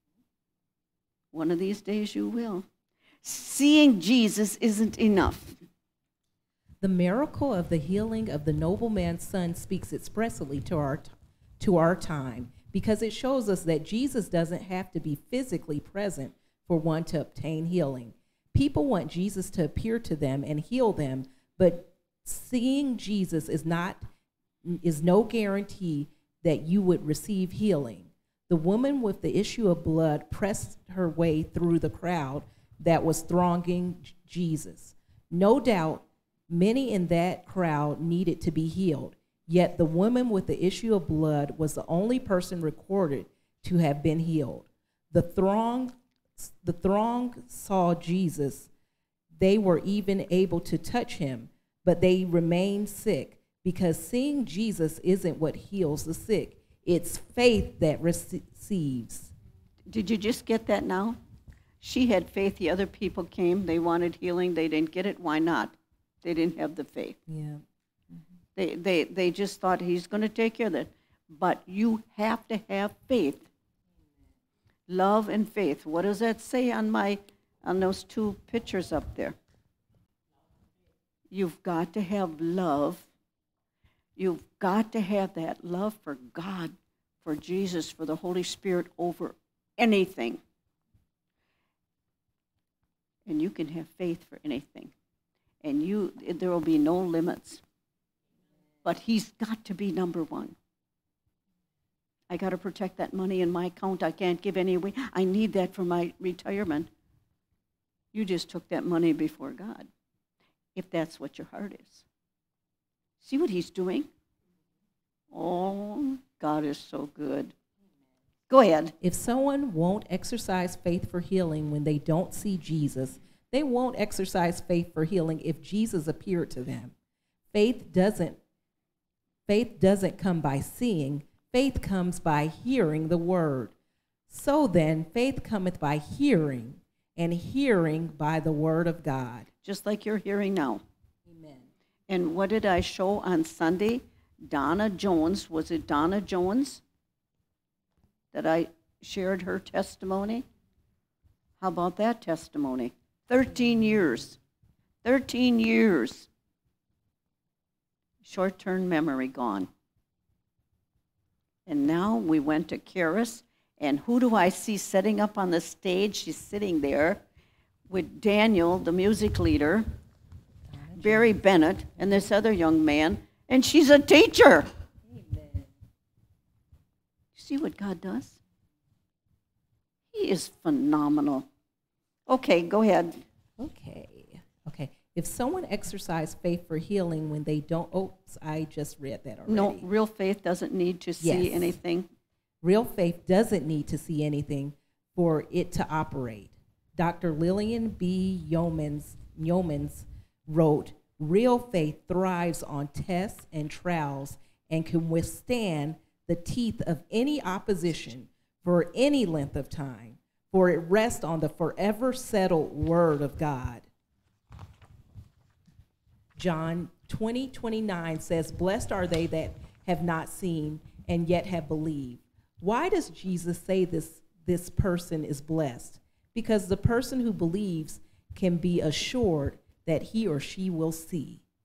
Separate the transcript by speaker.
Speaker 1: One of these days you will. Seeing Jesus isn't enough.
Speaker 2: The miracle of the healing of the nobleman's son speaks expressly to our, to our time because it shows us that Jesus doesn't have to be physically present for one to obtain healing. People want Jesus to appear to them and heal them, but seeing Jesus is not is no guarantee that you would receive healing. The woman with the issue of blood pressed her way through the crowd that was thronging Jesus. No doubt many in that crowd needed to be healed. Yet the woman with the issue of blood was the only person recorded to have been healed. The throng, the throng saw Jesus. They were even able to touch him, but they remained sick because seeing Jesus isn't what heals the sick. It's faith that receives.
Speaker 1: Did you just get that now? She had faith. The other people came. They wanted healing. They didn't get it. Why not? They didn't have the faith.
Speaker 2: Yeah.
Speaker 1: They, they, they just thought he's going to take care of that. But you have to have faith. Love and faith. What does that say on my on those two pictures up there? You've got to have love. You've got to have that love for God, for Jesus, for the Holy Spirit over anything. And you can have faith for anything. And you there will be no limits but he's got to be number one. I got to protect that money in my account. I can't give any away. I need that for my retirement. You just took that money before God, if that's what your heart is. See what he's doing? Oh, God is so good. Go ahead.
Speaker 2: If someone won't exercise faith for healing when they don't see Jesus, they won't exercise faith for healing if Jesus appeared to them. Faith doesn't Faith doesn't come by seeing, faith comes by hearing the word. So then, faith cometh by hearing, and hearing by the word of God.
Speaker 1: just like you're hearing now.
Speaker 2: Amen.
Speaker 1: And what did I show on Sunday? Donna Jones, was it Donna Jones? That I shared her testimony? How about that testimony? 13 years. 13 years. Short term memory gone. And now we went to Charis, and who do I see sitting up on the stage? She's sitting there with Daniel, the music leader, Barry Bennett, and this other young man, and she's a teacher. See what God does? He is phenomenal. Okay, go ahead.
Speaker 2: Okay. Okay. If someone exercised faith for healing when they don't, oops, I just read that already.
Speaker 1: No, real faith doesn't need to see
Speaker 2: Yes.
Speaker 1: anything.
Speaker 2: Real faith doesn't need to see anything for it to operate. Dr. Lillian B. Yeomans, Yeomans wrote, Real faith thrives on tests and trials and can withstand the teeth of any opposition for any length of time, for it rests on the forever settled word of God. John 20, 29 says, Blessed are they that have not seen and yet have believed. Why does Jesus say this, this person is blessed? Because the person who believes can be assured that he or she will see.